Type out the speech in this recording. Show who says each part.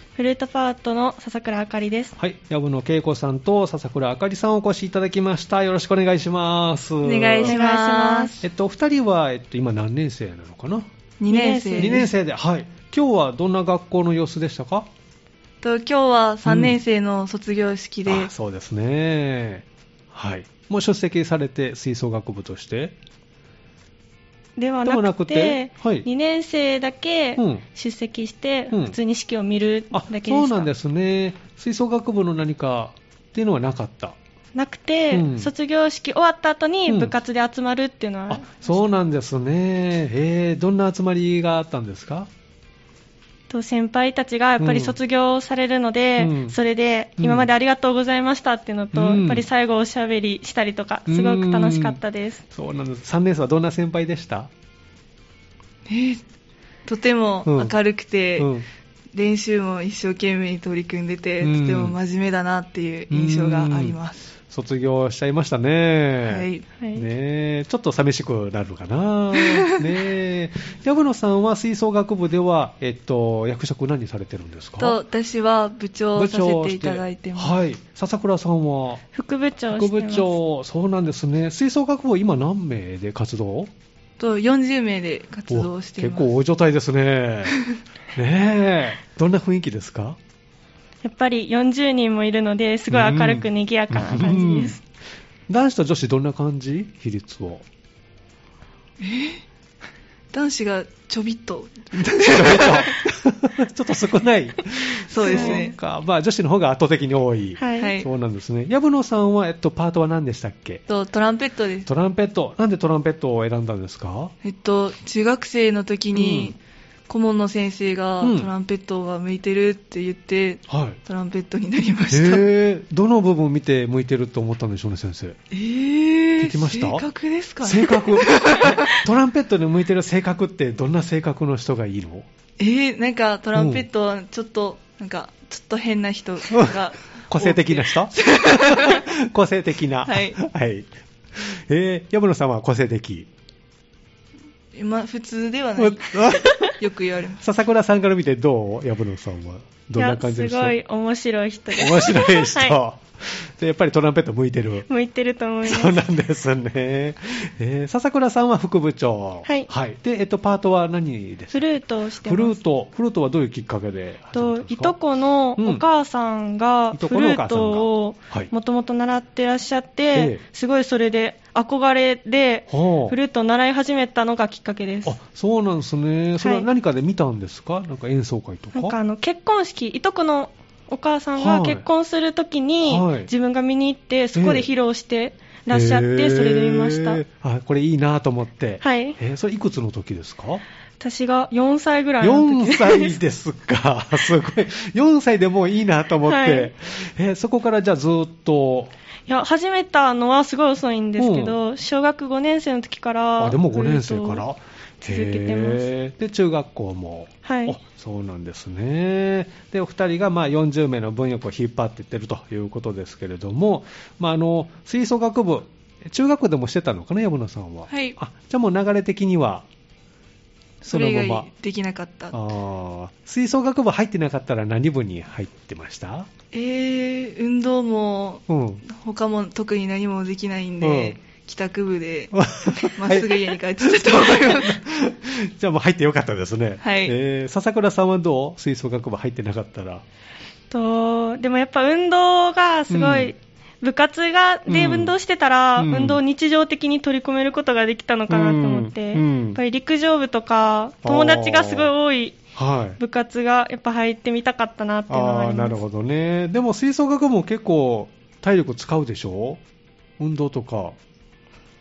Speaker 1: フルートパートの笹倉あかりです。
Speaker 2: はい、矢部の恵子さんと笹倉あかりさんをお越しいただきました。よろしくお願いします。お
Speaker 3: お願いし
Speaker 1: お願
Speaker 3: ま。
Speaker 1: いします
Speaker 2: えっと、お二人は、えっと、今何年生なのかな
Speaker 3: 2年生
Speaker 1: え
Speaker 3: で
Speaker 1: ー
Speaker 3: す。
Speaker 2: ?2 年生で、はい。今日はどんな学校の様子でしたか
Speaker 3: と今日は3年生の卒業式で、
Speaker 2: あそうですね。はい。もう出席されて、吹奏楽部として。
Speaker 1: では
Speaker 2: ではな
Speaker 1: な
Speaker 2: く
Speaker 1: く
Speaker 2: て
Speaker 1: て、
Speaker 2: はい
Speaker 1: 2年生だけ
Speaker 2: うん
Speaker 1: 出席して、
Speaker 2: うん
Speaker 1: 普通に式を見るだ
Speaker 2: あ
Speaker 1: けで、した。
Speaker 2: そうなんですね。吹奏楽部の何かっていうのはなかった。
Speaker 1: なくて、
Speaker 2: うん
Speaker 1: 卒業式終わった後に
Speaker 2: うん
Speaker 1: 部活で集まるっていうのは、
Speaker 2: あ、そうなんですね。えー、どんな集まりがあったんですか
Speaker 1: と先輩たちがやっぱり卒業されるので、
Speaker 2: うん
Speaker 1: それで
Speaker 2: うん
Speaker 1: 今までありがとうございましたっていうのと、
Speaker 2: うん
Speaker 1: やっぱり最後おしゃべりしたりとか、すごく楽しかったです。
Speaker 2: そうなんです。3年生はどんな先輩でした
Speaker 3: とても明るくて、
Speaker 2: うん
Speaker 3: 練習も一生懸命に取り組んでて、
Speaker 2: うん
Speaker 3: とても真面目だなっていう印象があります。
Speaker 2: 卒業しちゃいました
Speaker 3: は
Speaker 2: ね。
Speaker 3: い。
Speaker 1: はい
Speaker 2: ねえちょっと寂しくなるのか な。ねえ薮野さんは吹奏楽部では、えっと、役職何されてるんですか
Speaker 3: と、私は部長を
Speaker 2: 部
Speaker 3: させ
Speaker 2: 長を
Speaker 3: て
Speaker 2: し
Speaker 3: いただいてます。
Speaker 2: はい。笹倉さんは
Speaker 1: 副部長をして
Speaker 2: 副
Speaker 1: ます
Speaker 2: 部長、そうなんですね。吹奏楽部は今何名で活動
Speaker 3: と、40名で活動しています。
Speaker 2: お結構大所帯ですね。ねえどんな雰囲気ですか
Speaker 1: やっぱり40人もいるので、すごい明るく賑やかな感じです。
Speaker 2: うん男子と女子どんな感じ比率を。
Speaker 3: 男子がちょびっと。
Speaker 2: ちょっと少ない。
Speaker 3: そうです
Speaker 2: そう
Speaker 3: ね。
Speaker 2: か。まあ女子の方が圧倒的に多い。
Speaker 1: はい。
Speaker 3: はい
Speaker 2: そうなんですね。薮野さんは、えっと、パートは何でしたっけ
Speaker 3: と、トランペットです。
Speaker 2: トランペット。なんでトランペットを選んだんですか
Speaker 3: えっと、中学生の時に、
Speaker 2: うん
Speaker 3: 顧問の先生が、
Speaker 2: うん
Speaker 3: トランペットが向いてるって言って、
Speaker 2: はい。
Speaker 3: トランペットになりました。
Speaker 2: えー、どの部分を見て向いてると思ったんでしょうね、先生。
Speaker 3: えー、
Speaker 2: 聞きました
Speaker 3: 性格ですか
Speaker 2: 性
Speaker 3: ね。
Speaker 2: 格。 トランペットに向いてる性格ってどんな性格の人がいいの。
Speaker 3: えー、なんかトランペットはちょっと、なんか、ちょっと変な人が
Speaker 2: 個性的な 人個性的な。
Speaker 3: はい
Speaker 2: はい。えー、薮野さんは個性的。
Speaker 3: 多くて。まあ、普通ではない。よく言わ れます。
Speaker 2: 笹倉さんから見てどう薮野さんは。どんな感じの
Speaker 1: い
Speaker 2: 人
Speaker 1: やすごい面白い人です。
Speaker 2: 面白い人、
Speaker 1: は
Speaker 2: でやっぱりトランペット向いてる
Speaker 1: 向いてると思います。
Speaker 2: そうなんですね、えー笹倉さんは副部長
Speaker 1: はい
Speaker 2: で、えっと、パートは何です
Speaker 1: フルートをして
Speaker 2: フル
Speaker 1: ま
Speaker 2: ー
Speaker 1: す。
Speaker 2: トフルートはどういうきっかけで始めたん
Speaker 1: と
Speaker 2: です
Speaker 1: い
Speaker 2: か
Speaker 1: とこのお母さんが
Speaker 2: うんい
Speaker 1: フ
Speaker 2: とこの
Speaker 1: ル
Speaker 2: お母さんが
Speaker 1: ートを
Speaker 2: はい
Speaker 1: もともと習ってらっしゃ
Speaker 2: え
Speaker 1: って
Speaker 2: え、
Speaker 1: すごいそれで憧れで
Speaker 2: はあ
Speaker 1: フルートを習い始めたのがきっかけです
Speaker 2: あ。そうなんですねそれは
Speaker 1: はい
Speaker 2: 何かで見たんですか、なんか演奏会とか
Speaker 1: なんかあの結婚式、いとこのお母さん
Speaker 2: は
Speaker 1: が
Speaker 2: い
Speaker 1: 結婚するときに
Speaker 2: はい
Speaker 1: 自分が見に行って、そこで披露してらっしゃ
Speaker 2: え
Speaker 1: って、
Speaker 2: ー
Speaker 1: それで見ました。
Speaker 2: あこれいいなと思って、
Speaker 1: はい
Speaker 2: えーそれいくつの時ですか
Speaker 1: 私が4歳ぐらいの
Speaker 2: 4
Speaker 1: 時
Speaker 2: 歳ですか、 すごい、4歳でもういいなと思って、
Speaker 1: はい
Speaker 2: えーそこからじゃあずーっと、
Speaker 1: いや始めたのはすごい遅いんですけど、小学5年生の時から
Speaker 2: あでも5年生か
Speaker 1: ず
Speaker 2: ら
Speaker 1: っと続けてます
Speaker 2: へーで中学校も、
Speaker 1: はい
Speaker 2: おそうなんですねでお二人がまあ40名の分野をこう引っ張っていってるということですけれども、まあ、あの吹奏楽部中学でもしてたのかな薮野さんは、
Speaker 3: はい
Speaker 2: あじゃあもう流れ的には
Speaker 3: それ以外できなかっ
Speaker 2: あ
Speaker 3: た。
Speaker 2: ー吹奏楽部入ってなかったら何部に入ってました
Speaker 3: えー、運動も、
Speaker 2: うん
Speaker 3: 他も特に何もできないん
Speaker 2: う
Speaker 3: で
Speaker 2: ん、、
Speaker 3: 帰宅部で まっすぐ家に帰ってたと思います。
Speaker 2: じゃあもう入ってよかったですね。
Speaker 3: はい
Speaker 2: えー笹倉さんはどう吹奏楽部入ってなかったら。
Speaker 1: とでもやっぱ運動がすごい、
Speaker 2: うん
Speaker 1: 部活がで
Speaker 2: うん
Speaker 1: 運動してたら、
Speaker 2: うん
Speaker 1: 運動を日常的に取り込めることができたのかなと思って、
Speaker 2: うんうん
Speaker 1: やっぱり陸上部とか友達がすごい多い
Speaker 2: はい。
Speaker 1: 部活がやっぱ入ってみたかったなっていうのがあ
Speaker 2: ああ、
Speaker 1: り
Speaker 2: な
Speaker 1: ま
Speaker 2: る
Speaker 1: す
Speaker 2: ほどね。でも吹奏楽部も結構体力使うでしょ運動とか。